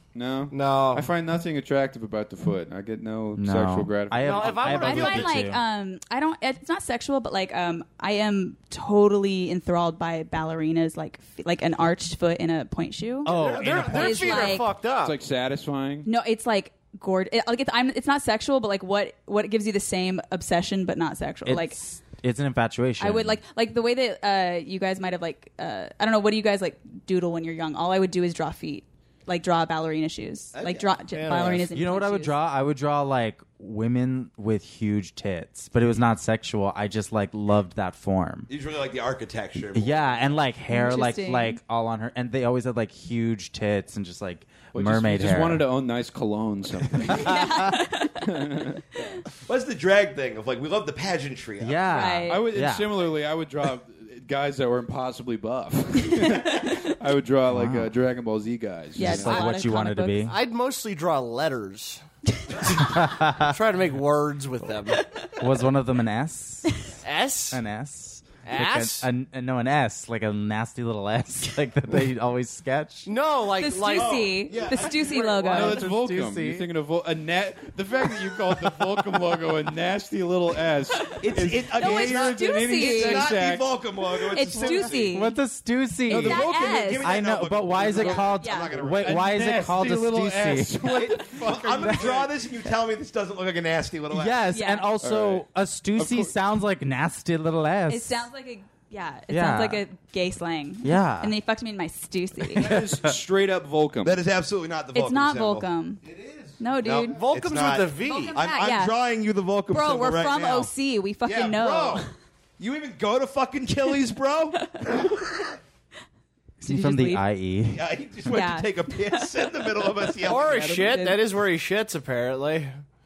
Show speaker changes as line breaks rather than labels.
no,
no.
I find nothing attractive about the foot. I get no,
No.
sexual
I
gratification.
have,
No, if I
I have
were-
a
I
guilty
find like
too.
um I don't it's not sexual but like um I am totally enthralled by ballerinas like f- like an arched foot in a point shoe.
oh, in
their,
a
their
It's
feet are
like-
fucked up.
It's like satisfying.
No, it's like gorgeous. I'll get. The, I'm. It's not sexual, but like what what gives you the same obsession but not sexual.
it's,
like
it's an infatuation.
I would like like the way that uh you guys might have like uh I don't know what do you guys like doodle when you're young. All I would do is draw feet, like draw ballerina shoes, like draw j- ballerinas. in
You know what I would
shoes.
draw? I would draw like women with huge tits, but it was not sexual. I just like loved that form.
You just really like the architecture.
Yeah, and like hair, like
Interesting.
like all on her, and they always had like huge tits and just like
Well, just-
mermaid
just,
hair.
wanted to own nice cologne something.
What's the drag thing of like we love the pageantry? of it.
yeah,
Right.
I would and
Yeah.
similarly. I would draw guys that were impossibly buff. I would draw like uh, Dragon Ball Z guys.
Yeah,
just like
A lot
what
of
you wanted to
comic
be.
books.
I'd mostly draw letters. Try to make words with them.
Was one of them an S?
S.
An S?
Ass?
Like a- a- no, an S, like a nasty little S, like that they always sketch.
No, like
the
like
Stussy,
yeah,
the
I-
Stussy
wait,
logo.
No,
why?
"Oh, that's
Mr.
Volcom.
Stussy.
You're thinking of Vol- a nat- the fact that you called the Volcom logo a nasty little S.
It's it,
No, it's
again,
not
than any
Stussy.
it's
sex
not
act.
the Vulcan logo. It's,
it's
the Stussy.
Stussy.
What the Stussy?
No, the
That
Vulcan-
S.
Give me that
I know,
notebook.
but why is it
Yeah.
called?
I'm not
gonna
Wait,
A
why is it
nasty
called a
little S.
Stussy?
What the fuck?
I'm gonna draw this, and you tell me this doesn't look like a nasty little. ass.
Yes,
Yeah.
and also
Alright.
a
Of
Stussy
course.
sounds like nasty little S.
It sounds like a yeah. It
Yeah.
sounds like a gay slang.
Yeah.
And they fucked me in my Stussy.
That is straight up Volcom.
that is absolutely not the. Vulcan
it's not
symbol.
Volcom.
It is.
No, dude.
No.
Vulcans
It's not.
with a V.
Vulcan-
I'm, I'm
Yeah.
drawing you the Vulcan
Bro,
symbol
we're
right
from
now.
OC. We fucking
Yeah,
know.
bro. You even go to fucking Chili's, bro?
Did you
from
just
the E.
leave?
IE.
yeah, he just went
Yeah.
to take a piss in the middle of us yelling.
Or a
at him.
shit. That is where he shits, apparently.